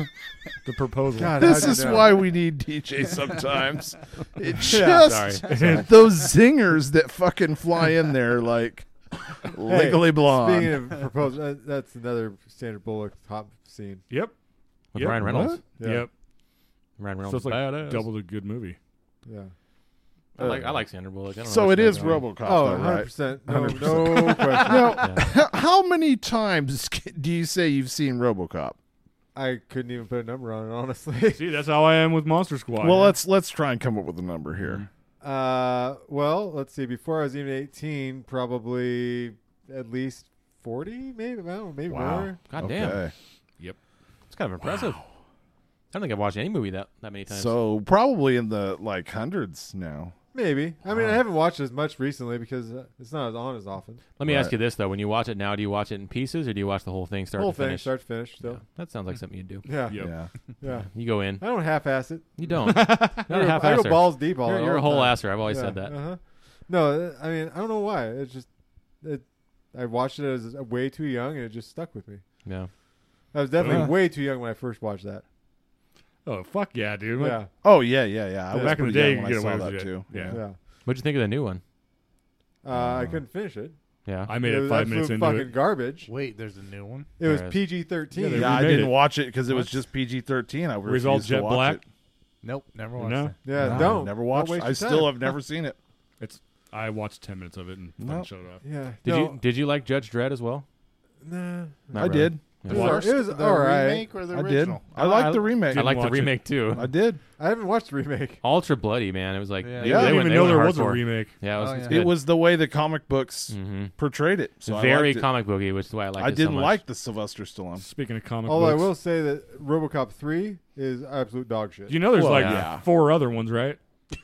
The proposal. God, This how'd you is know? why we need DJ sometimes. It just Sorry. those zingers that fucking fly in there like Hey, legally blonde. Speaking of proposal, that, that's another Sandra Bullock top scene. Yep. With Yep. Ryan Reynolds. Yeah. Yep. Ryan Reynolds. So it's like badass. double the good movie. Yeah. I like, I like Sandra Bullock. I don't know so what it she is does. RoboCop, Oh, though, 100 right? percent. No, no question. Now, h- how many times do you say you've seen RoboCop? I couldn't even put a number on it, honestly. See, that's how I am with Monster Squad. Well, let's let's try and come up with a number here. Uh, well, let's see. Before I was even 18, probably at least 40, maybe. I don't know, maybe Wow. more. God damn. Okay. Mm-hmm. It's kind of impressive. I don't think I've watched any movie that, that many times. So probably in the like hundreds now. Maybe. I mean, I haven't watched as much recently because uh, it's not as on as often. Let me ask Right. you this though: When you watch it now, do you watch it in pieces or do you watch the whole thing start Whole to thing, finish? start to finish, still. That sounds like something you do. Yeah. Yeah. Yep. Yeah. You go in. I don't half-ass it. You don't. Not I a go- half I go asser. balls deep all You're, all you're a the whole time. asser. I've always Yeah, said that. Uh-huh. No, I mean, I don't know why. It just, it, I watched it as way too young and it just stuck with me. Yeah. I was definitely Yeah. way too young when I first watched that. Oh fuck yeah, dude! Yeah. Oh yeah, yeah, yeah. I was Back in the day, pretty young you could when I get saw away that with it. too. Yeah. Yeah. What'd you think of the new one? Uh, I couldn't finish it. Yeah. I made it it, was five absolute minutes into fucking it. garbage. Wait, there's a new one. It was Alright. PG thirteen. Yeah, Yeah, I remade didn't it. watch it because it was What? just PG thirteen. I It was all refused to jet watch black. it. Nope, never watched No, that. Yeah, Nah, don't never Don't watched. waste I your still time. have never seen it. it's. I watched ten minutes of it and fucking Nope. shut it off. Yeah, Did no, you did you like Judge Dredd as well? Nah, Not I really. did. Yeah. It was, all- it was The all right. remake or the I did. original? I liked the remake. I liked the watch it. remake too. I did. I haven't watched the remake. Ultra bloody man. It was like Yeah. they- Yeah, they I didn't went- even they know went there hard was a for it. remake. Yeah, it was, Oh, it's yeah. It good. was the way the comic books Mhm. portrayed it. So I very liked it. comic booky, which is why I like. I didn't like the Sylvester Stallone. Speaking of comic Although Oh, I books, will say that RoboCop three is absolute dog shit. you know there's Well, like yeah. four other ones, right?